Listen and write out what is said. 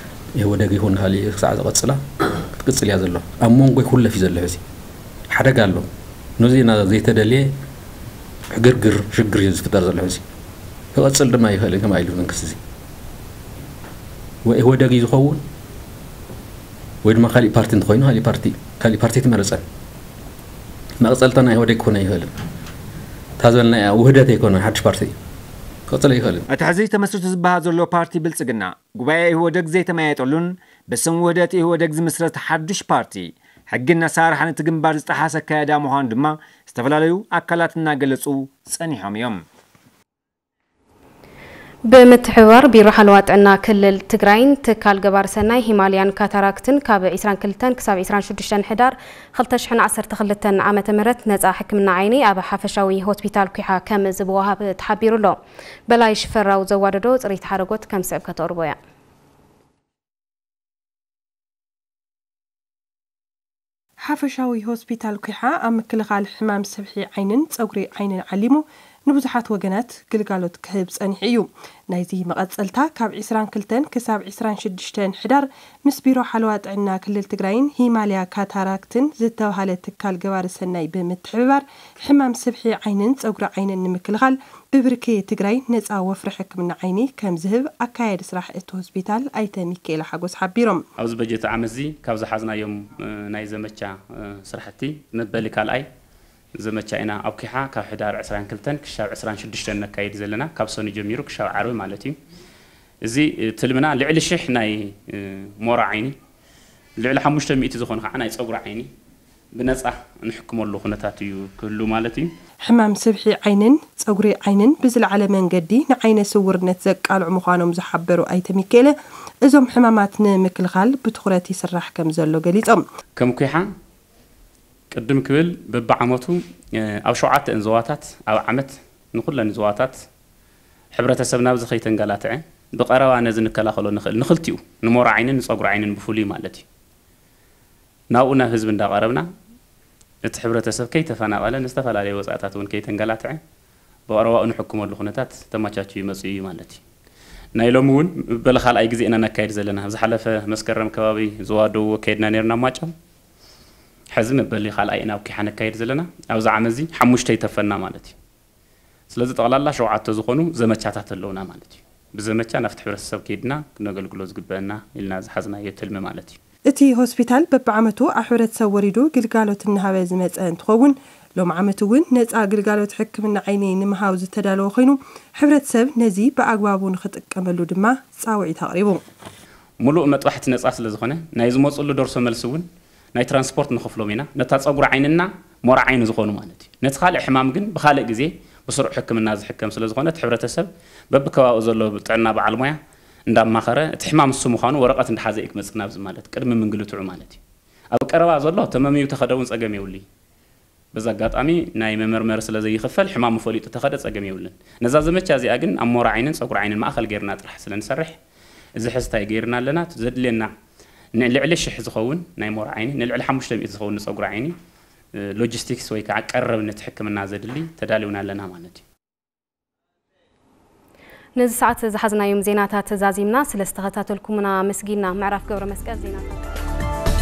ወደግ ይኹን ካሊእ ክሳዕ ዝቐፅላ ክትቅፅል እያ ዘሎ። ኣብ መንጎ ይኩለፍ እዩ ዘሎ ሕዚ። ሓደጋ ኣሎ ነዚ ኢና ዘይተደልየ ሕግርግር ሽግር እዩ ዝፍጠር ዘሎ ሕዚ ክቐፅል ድማ ይኽእል ከማ ኢሉ መንግስቲ እዚ ወይ ወደግ እዩ ዝኸውን ወይ ድማ ካሊእ ፓርቲ እንተኮይኑ ካሊእ ፓርቲ ካሊእ ፓርቲ ትመረፀን መቕፀልታ ናይ ወደግ ክኾነ ይኽእልን እታ ዘለና ውህደት ኣይኮነን ሓድሽ ፓርቲ እዩ ክቕፅል ኣይኽእልን እቲ ሕዚ ተመስርቱ ዝበሃል ዘሎ ፓርቲ ብልፅግና ጉባኤ ኢህወደግ ዘይተመያየጠሉን ብስም ውህደት ኢህወደግ ዝምስረት ሓዱሽ ፓርቲ ሕጊ ነሳር ሓንቲ ግንባር ዝጠሓሰ ኣካየዳ ምዃኑ ድማ ዝተፈላለዩ ኣካላት እናገለጹ ጸኒሖም እዮም ብምትሕብባር ቢሮ ሓለዋ ጥዕና ክልል ትግራይን ትካል ገባር ሰናይ ሂማልያን ካታራክትን ካብ 22 ክሳብ 26 ሕዳር 2012 ዓ ም ነፃ ሕክምና ዓይኒ ኣብ ሓፈሻዊ ሆስፒታል ኩሓ ከም ዝብወሃብ ተሓቢሩ ኣሎ በላይ ሽፈራው ዘዋደዶ ፅሬት ሓረጎት ከም ስዕብ ከተቕርቦ እያ حافشاوي هوسبيتال كيحا أم كل غال حمام سبحي عينن تأوري عينن علمو ንብዙሓት ወገናት ግልጋሎት ክህብ ጸኒሑ እዩ ናይዚ መቐጸልታ ካብ 22 ክሳብ 26 ሕዳር ምስ ቢሮ ሓለዋ ጥዕና ክልል ትግራይን ሂማልያ ካታራክትን ዝተባሃለ ትካል ገባሪ ሰናይ ብምትሕብባር ሕማም ስብሒ ዓይንን ፀጉሪ ዓይንን ንምክልኻል ብብርኪ ትግራይ ነፃ ወፍሪ ሕክምና ዓይኒ ከም ዝህብ ኣካየድ ስራሕ እቲ ሆስፒታል ኣይተ ሚካኤል ሓጎስ ሓቢሮም ኣብዚ በጀት ዓመት እዚ ካብ ዝሓዝናዮም ናይ ዘመቻ ስራሕቲ መበሊ ካልኣይ ዘመቻኢና ኣብኪሓ ካብ ሕዳር 22 ክሻብ 26 ነካይድ ዘለና ካብ ሰኒ ጀሚሩ ክሻብ ዓርቢ ማለት እዩ እዚ ትልምና ልዕሊ ሽሕ ናይ ሞራ ዓይኒ ልዕሊ 500 ዝኾኑ ከዓ ናይ ፀጉሪ ዓይኒ ብነፃ ንሕክመሉ ኩነታት እዩ ክህሉ ማለት እዩ ሕማም ስብሒ ዓይንን ፀጉሪ ዓይንን ብዝለዓለ መንገዲ ንዓይነ ስውርነት ዘቃልዑ ምዃኖም ዝሓበሩ ኣይተ ሚኬለ እዞም ሕማማት ንምክልኻል ብትኩረት ይስራሕ ከም ዘሎ ገሊፆም ከም ኩሓ قدم كبل بب عمتو أو شعات انزواتات أو عمت نقول انزواتات حبرت السبنا بزخيت انقلات عين بقروا أنا زن كلا خلو نخل نخلتيو نمر عينن نصقر عينن بفولي مالتي ناونا حزب دا قربنا ات حبرت السب كي تفانا ولا نستفال عليه وزاتات ون كي تنقلات عين بقروا ان حكومه الخنتات تماچاچي مسي مالتي نايلومون بلخال اي غزي أنا نكايد زلنا زحلفه مسكرم كبابي زوادو كيدنا نيرنا ماچم ሕዚ መበሊ ካልኣይ ናብ ኪሓነ ካይድ ዘለና ኣብዚ ዓመ እዚ ሓሙሽተ ይተፈና ማለት እዩ ስለዚ ጠቕላላ ሸውዓተ ዝኾኑ ዘመቻታት ኣለውና ማለት እዩ ብዘመቻ ናብቲ ሕብረተሰብ ከይድና ክነገልግሎ ዝግበአና ኢልና ዝሓዝናዮ ትልሚ ማለት እዩ እቲ ሆስፒታል በብዓመቱ ኣብ ሕብረተሰብ ወሪዱ ግልጋሎት እናሃበ ዝመፀ እንትኸውን ሎም ዓመት እውን ነፃ ግልጋሎት ሕክምና ዓይኒ ንምሃብ ዝተዳለወ ኮይኑ ሕብረተሰብ ነዚ ብኣግባቡ ንክጥቀመሉ ድማ ፃውዒት ኣቕሪቡ ሙሉእ መጥባሕቲ ነፃ ስለ ዝኾነ ናይ ዝመፀሉ ደርሶ መልሲ እውን ናይ ትራንስፖርት ንኸፍሎም ኢና ነታ ፀጉሪ ዓይንና ሞራ ዓይኒ ዝኾኑ ማለት እዩ ነቲ ካልእ ሕማም ግን ብካልእ ግዜ ብስሩዕ ሕክምና ዝሕከም ስለ ዝኾነ እቲ ሕብረተሰብ በብከባቢኡ ዘሎ ጥዕና በዓል ሞያ እንዳማኸረ እቲ ሕማም እሱ ምዃኑ ወረቐት እንዳሓዘ እዩ ክመፅእ ናብዚ ማለት ቅድሚ ምንግልትዑ ማለት እዩ ኣብ ቀረባ ዘሎ ተመሚዩ ተኸደውን ፀገም የውልይ በዛ ኣጋጣሚ ናይ መመርመሪ ስለ ዘይኽፈል ሕማም ፈሊጡ ተኸደ ፀገም የብልን ነዛ ዘመቻ እዚኣ ግን ኣብ ሞራ ዓይንን ፀጉሪ ዓይንን ማእኸል ጌርና ጥራሕ ስለ ንሰርሕ እዚ ሕዝታይ ጌርና ኣለና ዘድልየና نلعل شح زخون ناي مور عيني نلعل حمش لم يزخون نصقر عيني لوجستيكس ويك عقرب نتحكم النازد اللي تدالونا لنا ما نتي نز ساعات زحزنا يوم زينات هات زازيم ناس لاستغتات لكم نا مسجينا معرف جورا مسك زينات